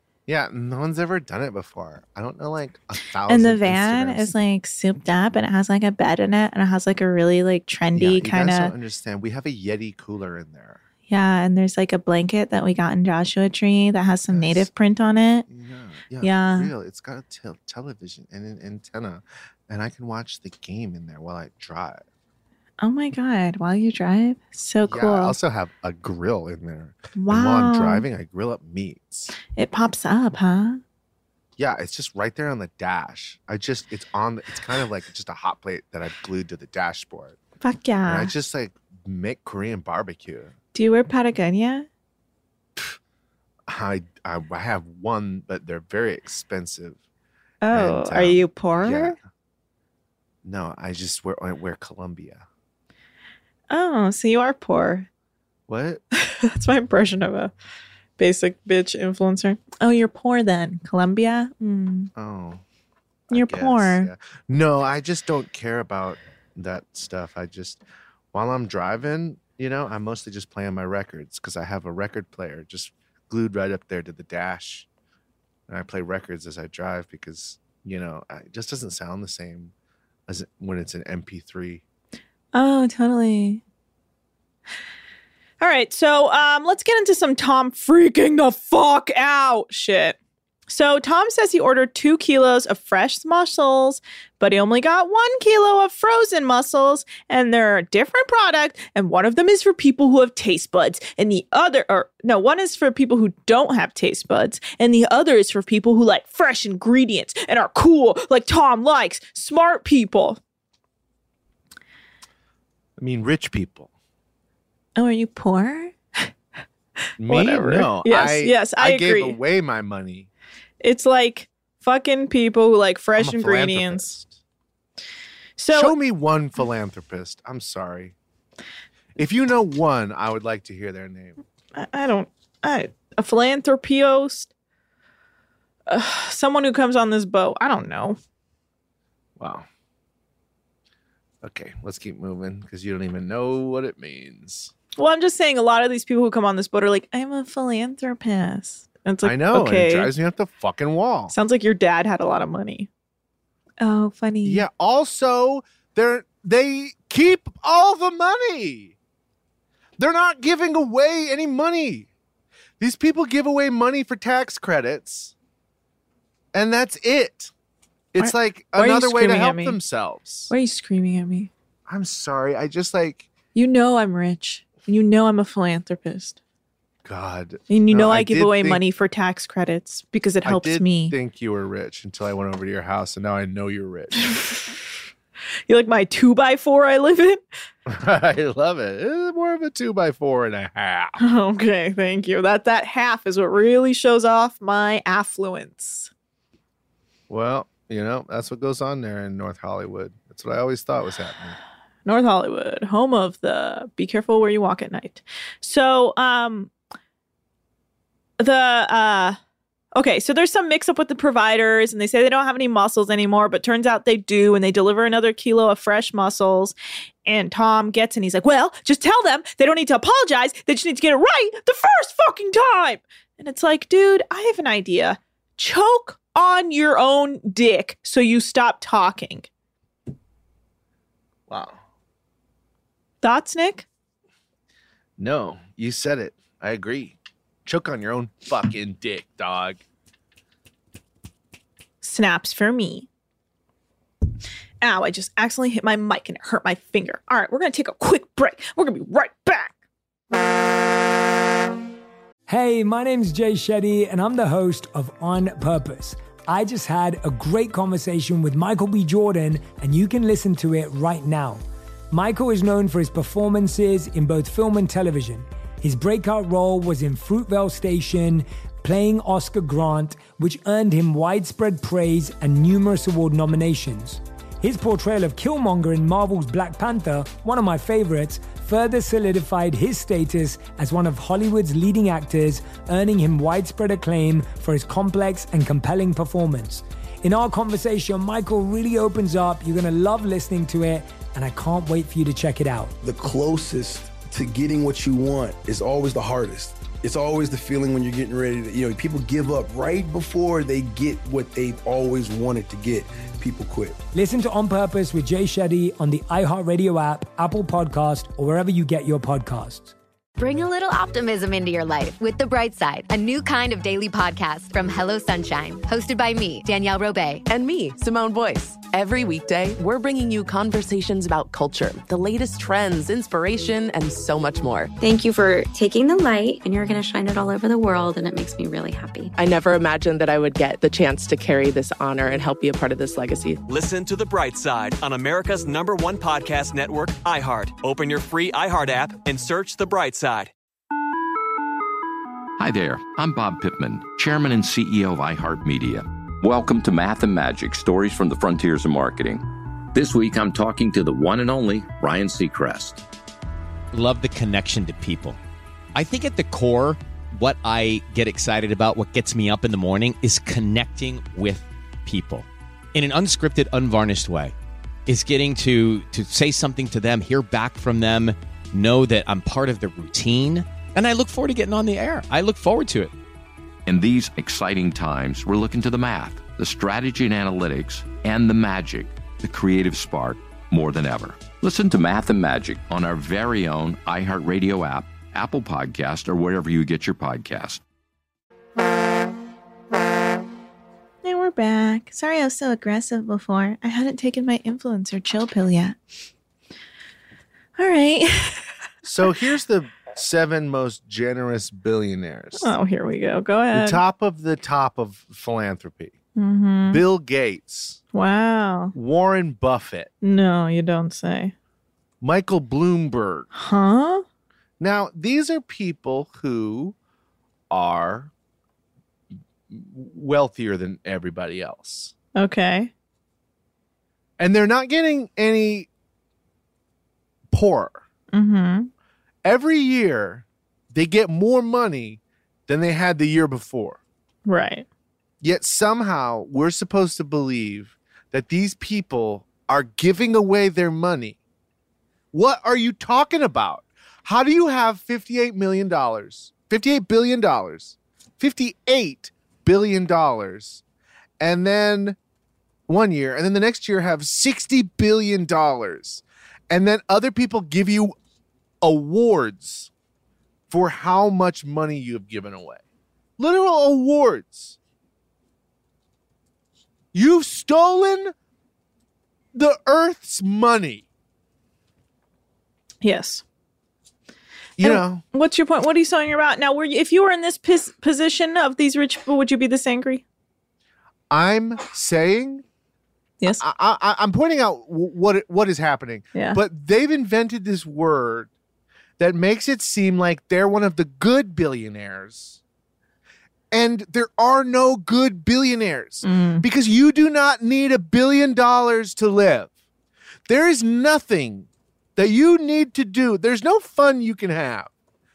Yeah, no one's ever done it before. I don't know, like a thousand. And the van Instagram is like souped up and it has like a bed in it and it has like a really like Yeah, you trendy guys kind don't of understand. We have a Yeti cooler in there. yeah, and there's like a blanket that we got in Joshua Tree that has some native print on it. Yeah, Yeah. yeah. real. It's got a tel- television and an antenna, and I can watch the game in there while I drive. Oh my god, while you drive. So cool. Yeah, I also have a grill in there. And while Wow. I'm driving, I grill up meats. It pops up, huh? Yeah, it's just right there on the dash. I just it's on. The, it's kind of like just a hot plate that I've glued to the dashboard, Fuck and yeah. I just like make Korean barbecue. Do you wear Patagonia? I I, I have one, but they're very expensive. Oh, And, are um, you poor? yeah. No, I just wear I wear Columbia. Oh, so you are poor. What? That's my impression of a basic bitch influencer. Oh, you're poor then. Colombia? Mm, Oh. you're guess, poor. yeah. No, I just don't care about that stuff. I just, while I'm driving, you know, I'm mostly just playing my records because I have a record player just glued right up there to the dash. And I play records as I drive because, you know, I- it just doesn't sound the same as it- when it's an MP3. Oh, totally. All right, so um, let's get into some Tom freaking the fuck out shit. So Tom says he ordered two kilos of fresh mussels, but he only got one kilo of frozen mussels, and they're a different product. And one of them is for people who have taste buds, and the other, or no, one is for people who don't have taste buds, and the other is for people who like fresh ingredients and are cool, like Tom likes, smart people. I mean, rich people. Oh, are you poor? Me? Whatever. No. Yes, I, yes, I agree. gave away my money. It's like fucking people who like fresh I'm a ingredients. So Show me one philanthropist. I'm sorry. If you know one, I would like to hear their name. I, I don't. I a philanthropist. Ugh, someone who comes on this boat. I don't know. Wow. Okay, let's keep moving because you don't even know what it means. Well, I'm just saying a lot of these people who come on this boat are like, I'm a philanthropist. And it's like, I know. and Okay. It drives me up the fucking wall. Sounds like your dad had a lot of money. Oh, funny. Yeah. Also, they're they keep all the money. They're not giving away any money. These people give away money for tax credits, and that's it. It's Why- like why are you another way to screaming at help me? themselves. Why are you screaming at me? I'm sorry. I just like You know I'm rich. You know I'm a philanthropist. God. And you No, know I, give did away think- money for tax credits because it helps I did me. Think you were rich until I went over to your house, and now I know you're rich. you like my two by four I live in? I love it. It's more of a two by four and a half. Okay, thank you. That that half is what really shows off my affluence. Well, you know, that's what goes on there in North Hollywood. That's what I always thought was happening. North Hollywood, home of the be careful where you walk at night. So, um the uh okay, so there's some mix up with the providers and they say they don't have any mussels anymore, but turns out they do and they deliver another kilo of fresh mussels. And Tom gets and he's like, "Well, just tell them they don't need to apologize. They just need to get it right the first fucking time." And it's like, "Dude, I have an idea. Choke on your own dick so you stop talking." Wow. Thoughts, Nick? No, you said it. I agree. Choke on your own fucking dick, dog. snaps for me. Ow, I just accidentally hit my mic and it hurt my finger. All right, we're going to take a quick break. We're going to be right back. Hey, my name's Jay Shetty, and I'm the host of On Purpose. I just had a great conversation with Michael B. Jordan, and you can listen to it right now. Michael is known for his performances in both film and television. His breakout role was in Fruitvale Station, playing Oscar Grant, which earned him widespread praise and numerous award nominations. His portrayal of Killmonger in Marvel's Black Panther, one of my favorites, further solidified his status as one of Hollywood's leading actors, earning him widespread acclaim for his complex and compelling performance. In our conversation, Michael really opens up. You're going to love listening to it, and I can't wait for you to check it out. the closest to getting what you want is always the hardest. It's always the feeling when you're getting ready to, you know, people give up right before they get what they've always wanted to get. People quit. Listen to On Purpose with Jay Shetty on the iHeartRadio app, Apple Podcast, or wherever you get your podcasts. Bring a little optimism into your life with The Bright Side, a new kind of daily podcast from Hello Sunshine, hosted by me, Danielle Robay. And me, Simone Boyce. Every weekday, we're bringing you conversations about culture, the latest trends, inspiration, and so much more. Thank you for taking the light and you're going to shine it all over the world, and it makes me really happy. I never imagined that I would get the chance to carry this honor and help be a part of this legacy. Listen to The Bright Side on America's number one podcast network, iHeart. Open your free iHeart app and search The Bright Side. Hi there, I'm Bob Pittman, Chairman and CEO of iHeartMedia. Welcome to Math and Magic Stories from the Frontiers of Marketing. This week, I'm talking to the one and only Ryan Seacrest. love the connection to people. I think at the core, what I get excited about, what gets me up in the morning, is connecting with people in an unscripted, unvarnished way. Is getting to to say something to them, hear back from them, know that I'm part of the routine, and I look forward to getting on the air. I look forward to it. In these exciting times, we're looking to the math, the strategy and analytics, and the magic, the creative spark, more than ever. Listen to Math and Magic on our very own iHeartRadio app, Apple Podcast, or wherever you get your podcast. back. Sorry I was so aggressive before. I hadn't taken my influencer chill pill yet. All right. So here's the seven most generous billionaires. Oh, here we go. Go ahead. The top of the top of philanthropy. Mhm. Bill Gates, Wow. Warren Buffett, No, you don't say. Michael Bloomberg. Huh? Now, these are people who are wealthier than everybody else. Okay. And they're not getting any poorer. Mm-hmm. Every year, they get more money than they had the year before. Right. Yet somehow we're supposed to believe that these people are giving away their money. What are you talking about? How do you have $58 million, $58 billion, $58 billion, and then one year, and then the next year have $60 billion, and then other people give you awards for how much money you have given away? Literal awards. You've stolen the earth's money. Yes. You And know, What's your point? What are you talking about? Now, were you, if you were in this pis- position of these rich people, would you be this angry? I'm saying yes. I, I, I'm pointing out wh- what it- what is happening. Yeah. But they've invented this word that makes it seem like they're one of the good billionaires, and there are no good billionaires Mm. because you do not need a billion dollars to live. There is nothing that you need to do. There's no fun you can have